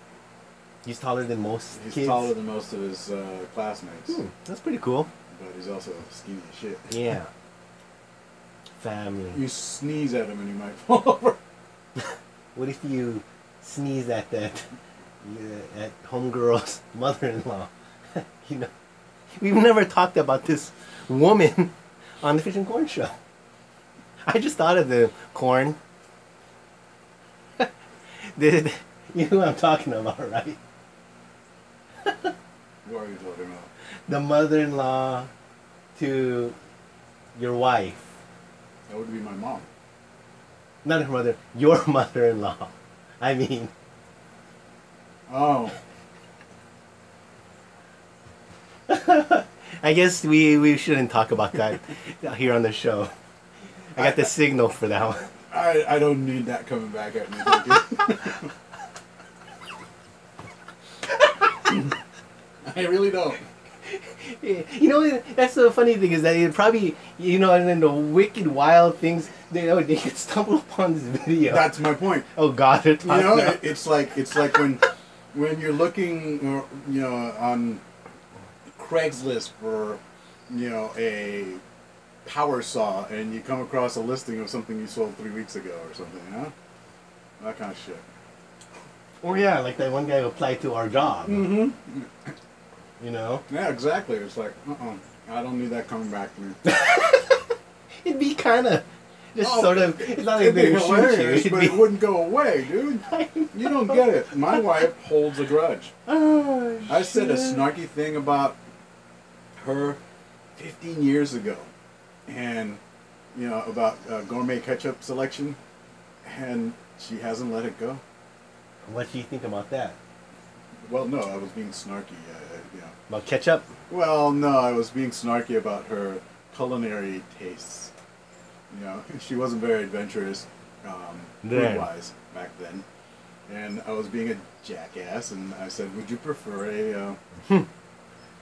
He's taller than most He's kids. taller than most of his uh, classmates, Hmm, that's pretty cool. but he's also skinny as shit. Yeah. Family. You sneeze at him and he might fall over. What if you sneeze at that at homegirl's mother-in-law? you know, we've never talked about this woman on the Fish and Corn show. I just thought of the corn. Did you know what I'm talking about, right? What are you talking about? The mother-in-law to your wife, That would be my mom. not her mother, your mother-in-law. I mean, Oh, I guess we, we shouldn't talk about that here on the show. I got the signal for that one. I, I don't need that coming back at me. I really don't. You know, that's the funny thing is that it probably, you know, and then the wicked wild things, they, oh, they could stumble upon this video. That's my point. oh God, You know, it, it's like it's like when when you're looking, you know, on Craigslist for, you know, a power saw, and you come across a listing of something you sold three weeks ago or something, huh? That that kind of shit. Or yeah, like that one guy who applied to our job. Mm-hmm. You know, Yeah, exactly. It's like, uh-uh, I don't need that coming back to me. it'd be kind of just Oh, sort of. It's not like It'd be they you. hilarious, It'd but be, it wouldn't go away, dude. You don't get it. My wife holds a grudge. oh, I said a snarky thing about her 15 years ago, and you know about uh, gourmet ketchup selection, and she hasn't let it go. What do you think about that? Well, no, I was being snarky. Uh, you know. About ketchup? Well, no, I was being snarky about her culinary tastes. You know, she wasn't very adventurous, um, food-wise back then, and I was being a jackass, and I said, "Would you prefer a uh,